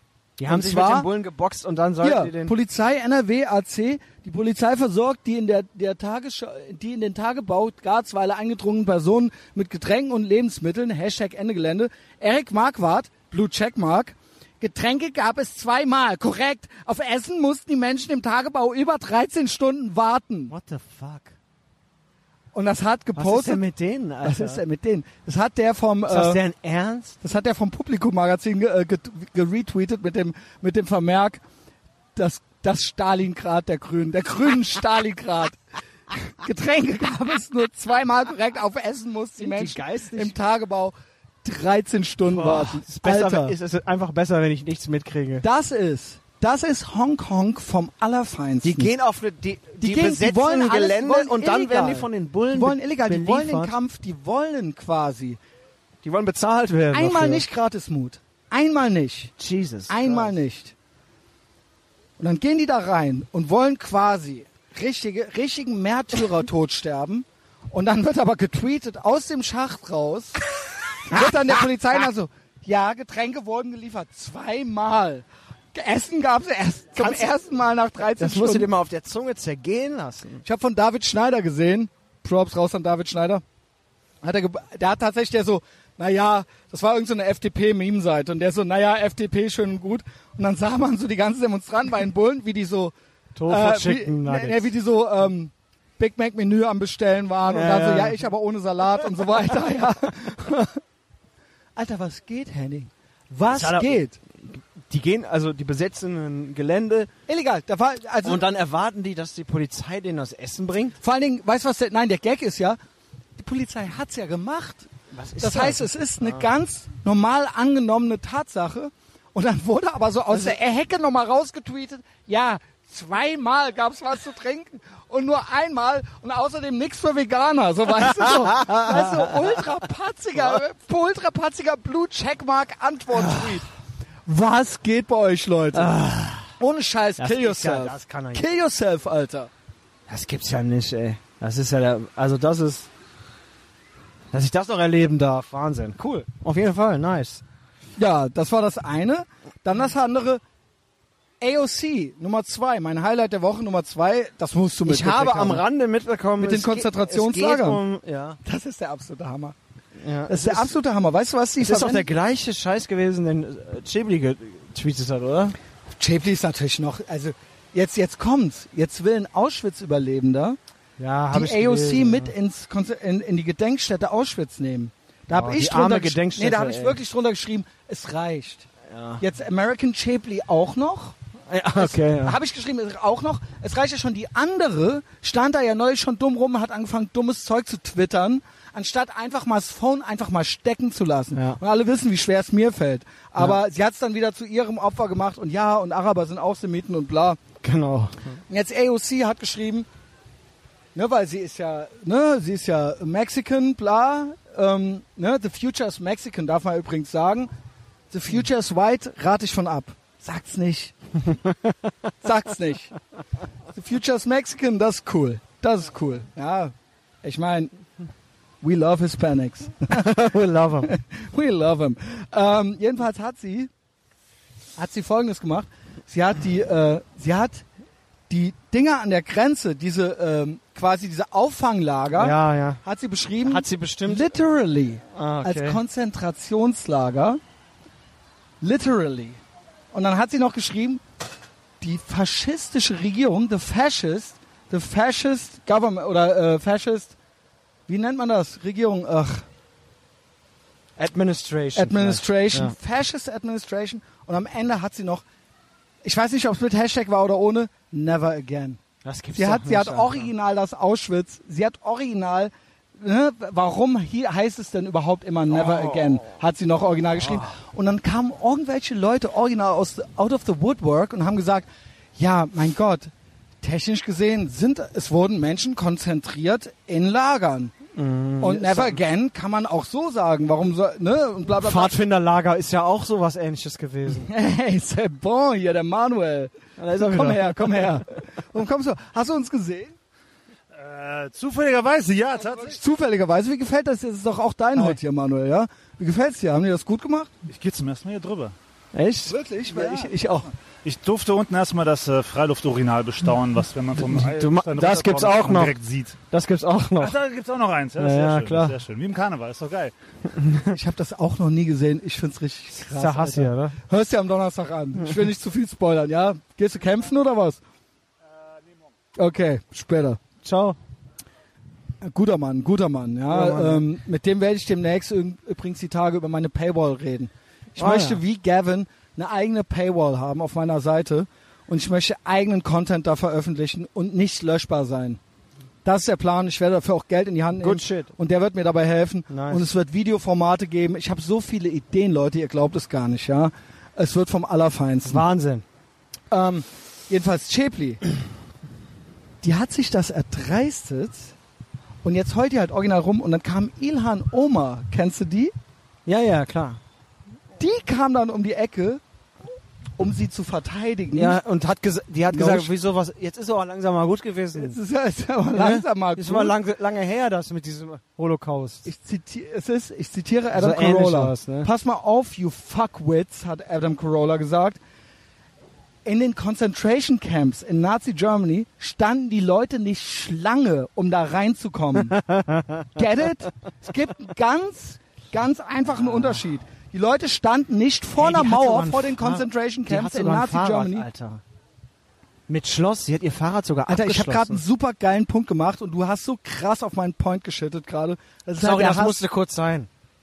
Die haben Und sich zwar- mit den Bullen geboxt und dann sollten Hier, die den... Polizei NRW AC, die Polizei versorgt die in der, der Tagesschau, die in den Tagebau Garzweiler eingedrungenen Personen mit Getränken und Lebensmitteln, Hashtag Ende Gelände. Erik Marquardt, Blue Checkmark. Getränke gab es zweimal, korrekt. Auf Essen mussten die Menschen im Tagebau über 13 Stunden warten. What the fuck? Und das hat Was ist gepostet. denn mit denen, Alter? was ist denn mit denen? Das hat der vom, Ist das äh, deren Ernst? das hat der vom Publikum-Magazin ge äh, geretweetet mit dem, mit dem Vermerk, das, das Stalingrad der Grünen, der grünen Stalingrad. Getränke gab es nur zweimal korrekt auf Essen mussten die die Menschen geistig? im Tagebau 13 Stunden warten. ist, besser, Alter, ist es einfach besser, wenn ich nichts mitkriege. das ist, das ist Hongkong vom Allerfeinsten. Die gehen auf eine, die, die, Die gehen- die besetzen wollen ein alles- Gelände wollen und dann illegal. werden die von den Bullen die wollen illegal, die wollen den beliefert. Kampf, die wollen quasi. Die wollen bezahlt werden. Einmal dafür. nicht Gratismut. Einmal nicht. Jesus. Einmal Christ. nicht. Und dann gehen die da rein und wollen quasi richtige, richtigen Märtyrertod sterben. Und dann wird aber getweetet aus dem Schacht raus. wird dann der Polizei nach so, ja, Getränke wurden geliefert. Zweimal. Essen gab es erst zum Kannst ersten Mal nach 13 Das musst du Stunden. dir mal auf der Zunge zergehen lassen. Ich habe von David Schneider gesehen. Props raus an David Schneider. Hat er, der hat tatsächlich der so, naja, das war irgendeine so eine FDP-Meme-Seite und der so, naja, FDP schön und gut. Und dann sah man so die ganzen Demonstranten bei den Bullen, wie die so, Tofu äh, wie, Chicken ne, Nuggets. ne, wie die so ähm, Big Mac Menü am Bestellen waren und Ja, dann so, ja. ich aber ohne Salat und so weiter. Ja. Alter, was geht, Henning? Was er- geht? Die gehen, also die besetzen ein Gelände Illegal. Da war, also, und dann erwarten die, dass die Polizei denen das Essen bringt. vor allen Dingen, weißt du was, der, nein, der Gag ist ja, die Polizei hat's ja gemacht. Was Das heißt, es ist eine ganz normal angenommene Tatsache. Und dann wurde aber so aus der Hecke nochmal rausgetweetet, ja, zweimal gab's was zu trinken und nur einmal und außerdem nichts für Veganer. So weißt du so. Weißt du, ultra patziger, ultra patziger Blue Checkmark Antwort-Tweet. Was geht bei euch, Leute? Ohne Scheiß, Das kill ja- yourself. das kann er nicht. kill yourself, Alter. Das gibt's ja nicht, ey. Das ist ja der, also das ist, dass ich das noch erleben darf. Wahnsinn. Cool. Auf jeden Fall, nice. Ja, das war das eine. Dann das andere. AOC Nummer zwei, mein Highlight der Woche Nummer zwei. Das musst du mit Ich habe am Rande mitbekommen, Mit den Konzentrationslagern. Um, ja, Das ist der absolute Hammer. ja. Das ist der absolute Hammer. Weißt du, was die Es ist doch der gleiche Scheiß gewesen, den äh, Chibli getweetet hat, oder? Chapely ist natürlich noch, also jetzt, jetzt kommt's. Jetzt will ein Auschwitz-Überlebender Ja, die AOC mit ins, Konzer- in, in die Gedenkstätte Auschwitz nehmen. Da Oh, habe ich die arme drunter Gedenkstätte, Nee, da habe ich wirklich drunter geschrieben, es reicht. Ja, Jetzt American Chapley auch noch. ja okay. Ja. Habe ich geschrieben, es auch noch. Es reicht ja schon. Die andere stand da ja neulich schon dumm rum, hat angefangen, dummes Zeug zu twittern, anstatt einfach mal das Phone einfach mal stecken zu lassen. Ja. Und alle wissen, wie schwer es mir fällt. Aber sie hat es dann wieder zu ihrem Opfer gemacht und ja, und Araber sind auch Semiten und bla. Genau. Und jetzt AOC hat geschrieben, ne, weil sie ist ja, ne, sie ist ja Mexican, bla, ähm, ne, the future is Mexican, darf man übrigens sagen. The future is white, rate ich von ab. Sag's nicht. Sag's nicht. The future is Mexican, das ist cool. Das ist cool. Ja, ich meine, we love Hispanics. We love him. We love him. Ähm, jedenfalls hat sie, hat sie Folgendes gemacht. Sie hat die, äh, sie hat die Dinger an der Grenze, diese ähm, quasi diese Auffanglager, Ja, ja. hat sie beschrieben. Hat sie bestimmt. literally Ah, okay. als Konzentrationslager. Literally. Und dann hat sie noch geschrieben, die faschistische Regierung, the fascist, the fascist government oder äh, fascist, wie nennt man das? Regierung, ach, Administration. Administration, Ja. Fascist Administration. Und am Ende hat sie noch, ich weiß nicht, ob es mit Hashtag war oder ohne, never again. Das gibt's Sie hat, sie hat Alter. original das Auschwitz, sie hat original ne, warum hier heißt es denn überhaupt immer Never Oh. Again? Hat sie noch original geschrieben. Und dann kamen irgendwelche Leute original aus out of the woodwork und haben gesagt, ja, mein Gott, technisch gesehen sind es wurden Menschen konzentriert in Lagern. Mhm. Und Never Again kann man auch so sagen. Warum so, ne? Und bla bla bla. Pfadfinderlager ist ja auch sowas ähnliches gewesen. Hey, c'est bon hier, der Manuel. Ja, da ist er Komm wieder. her, komm her. Warum kommst du? Hast du uns gesehen? Äh, zufälligerweise, ja, tatsächlich. Zufälligerweise. Wie gefällt das? Das ist doch auch dein heute hier, Manuel, ja? Wie gefällt's dir? Haben die das gut gemacht? Ich gehe zum ersten Mal hier drüber. Echt? Wirklich? Weil Ja. ich, ich auch. Ich durfte unten erstmal das äh, Freilufturinal bestaunen, was, wenn man vom Du das gibt's auch noch. direkt sieht. Das gibt's auch Ach, noch. da gibt's auch noch eins. Ja, Ja, sehr ja, schön, klar. Sehr schön. Wie im Karneval, ist doch geil. Ich habe das auch noch nie gesehen. Ich find's richtig Das krass. ist der Hass hier, oder? Hörst dir am Donnerstag an. Ich will nicht zu viel spoilern, ja? Gehst du kämpfen oder was? Okay, später. Ciao. Guter Mann, guter Mann, ja. Guter Mann, ähm, mit dem werde ich demnächst üb- übrigens die Tage über meine Paywall reden. Ich Ah, möchte ja. wie Gavin eine eigene Paywall haben auf meiner Seite und ich möchte eigenen Content da veröffentlichen und nicht löschbar sein. Das ist der Plan. Ich werde dafür auch Geld in die Hand nehmen. Good shit. Und der wird mir dabei helfen. Nice. Und es wird Videoformate geben. Ich habe so viele Ideen, Leute, ihr glaubt es gar nicht, ja. Es wird vom Allerfeinsten. Wahnsinn. Ähm, jedenfalls Chepli. Die hat sich das erdreistet und jetzt heult die halt original rum und dann kam Ilhan Omar. Kennst du die? Ja, ja, klar. Die kam dann um die Ecke, um sie zu verteidigen. Ja, und hat die hat No gesagt, wieso was, jetzt ist aber langsam mal gut gewesen. Es ist ist aber langsam mal Ist gut. mal lang, lange her, das mit diesem Holocaust. Ich, ziti es ist, ich zitiere Adam So Carolla. war's, ne? Pass mal auf, you fuckwits, hat Adam Carolla gesagt. In den Concentration Camps in Nazi Germany standen die Leute nicht Schlange, um da reinzukommen. Get it? Es gibt einen ganz, ganz einfachen Unterschied. Die Leute standen nicht vor Ey, einer Mauer vor den Concentration Camps in Nazi Fahrrad, Germany. Alter. Mit Schloss, sie hat ihr Fahrrad sogar Alter, ich habe gerade einen super geilen Punkt gemacht und du hast so krass auf meinen Point geschüttet gerade. Halt Sorry, der das musste kurz sein.